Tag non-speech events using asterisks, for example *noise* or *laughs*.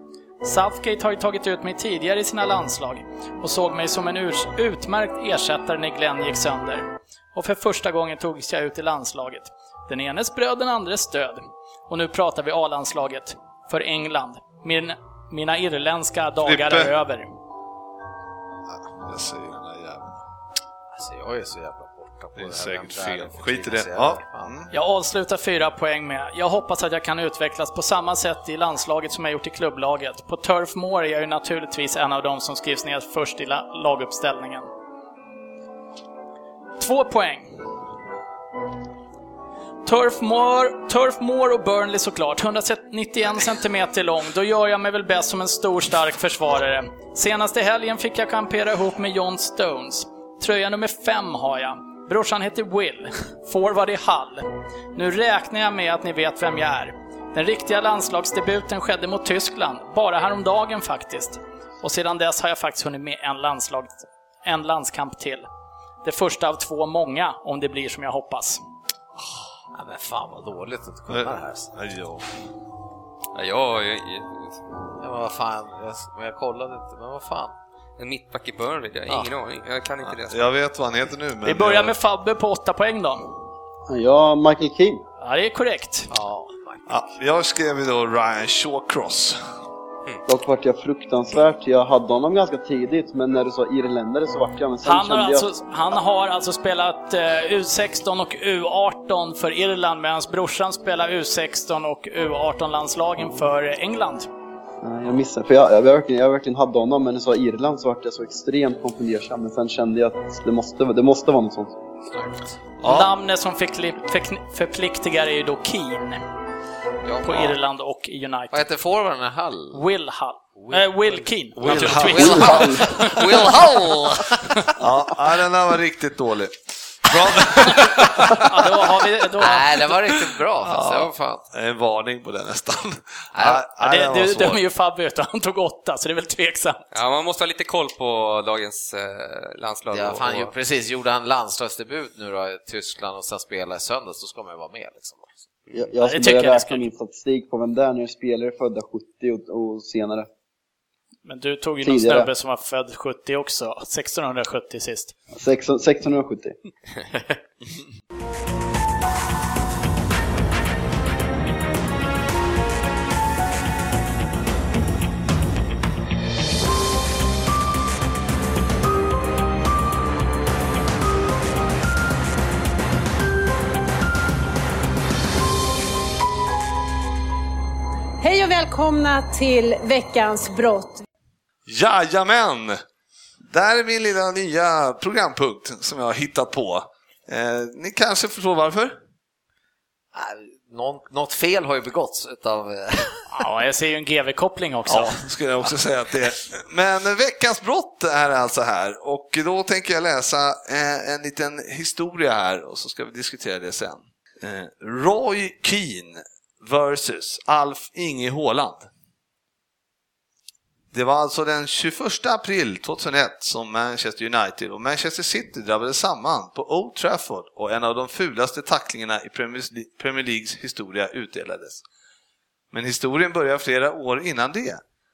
Southgate har ju tagit ut mig tidigare i sina landslag och såg mig som en urs- utmärkt ersättare när Glenn gick sönder. Och för första gången togs jag ut i landslaget. Den enes bröd, den andres stöd. Och nu pratar vi A-landslaget. För England. Min, mina irländska dagar Frippe. är över. Jag säger den där jäveln. Alltså, jag är så jävla borta på Det är här säkert vem fel. är för Skit i tiden, det. så Ja. Mm. jävla fan. Jag avslutar fyra poäng med. Jag hoppas att jag kan utvecklas på samma sätt i landslaget som jag gjort i klubblaget. På Turf Moor är jag ju naturligtvis en av dem som skrivs ner först i la- laguppställningen. Två poäng. Turf Moor, Turf Moor och Burnley såklart, 191 cm lång. Då gör jag mig väl bäst som en stor stark försvarare. Senast i helgen fick jag kampera ihop med John Stones. Tröja nummer fem har jag. Brorsan heter Will. Forward i Hall. Nu räknar jag med att ni vet vem jag är. Den riktiga landslagsdebuten skedde mot Tyskland, bara häromdagen faktiskt. Och sedan dess har jag faktiskt hunnit med en, landslag, en landskamp till. Det första av två många, om det blir som jag hoppas. Ja, men fan vad dåligt att Eh. kunna det här. Alltså. Nej, ja. Ja, jag, jag, Ja, men vad fan, jag, men jag kollade inte, men vad fan. en mittback i Burnley, jag har ingen aning. Jag kan inte det. Jag vet vad han heter nu, men... Vi börjar jag- med Fabbe på 8 poäng då. Ja, Michael Keane. Ja, det är korrekt. Ja, Ja, jag skrev ju då Ryan Shawcross. Dock vart jag fruktansvärt, jag hade honom ganska tidigt, men när du sa irländare så vart jag, men sen Han har, kände jag... alltså, han har alltså spelat eh, U16 och U18 för Irland medan brorsan spelar U16 och U18-landslagen för England. Nej, jag missade, för jag, jag, verkligen, jag verkligen hade honom, men när du sa Irland så vart jag så extremt konfunderad, men sen kände jag att det måste, det måste vara något sånt. Namnet som förkli- förkn- förpliktigar är ju då Keane ja, på ja. Irland och Vad United. heter forwarden i Hull? Will Hull. eh, Will Keane. Will Hull. naturligtvis. Will Hull! *laughs* Will Hull! Ja, nej, den där var riktigt dålig. Ja, då har vi, då, Nej, det var riktigt bra fast det var fan. En varning på den nästan. Ja, ja, den det, var det, det svår. var ju Fabbe utan han tog åtta, så det är väl tveksamt. Ja, man måste ha lite koll på dagens eh, landslag. Ja, och- fan, ju, och- precis. Gjorde han landslagsdebut nu då i Tyskland och sen spela i söndags, då ska man ju vara med liksom. Jag, det jag ska tycker jag börja ni räkna skulle- min statistik på vem det är när spelare är födda 70 och, och senare. Men du tog ju någon Tidigare. snubbe som var född 70 också, 1670 sist. 16- 1670. Hej och välkomna till veckans brott. Jajamän! Där är min lilla nya programpunkt som jag har hittat på. Eh, ni kanske förstår varför? Någon, något fel har ju begåtts utav... eh, Ja, jag ser ju en GV-koppling också. Ja, skulle jag också säga att det är. Men veckans brott är alltså här och då tänker jag läsa eh, en liten historia här och så ska vi diskutera det sen. Eh, Roy Keane versus Alf Inge Haaland. Det var alltså den 21 april 2001 som Manchester United och Manchester City drabbades samman på Old Trafford och en av de fulaste tacklingarna i Premier Premier Leagues historia utdelades. Men historien börjar flera år innan det.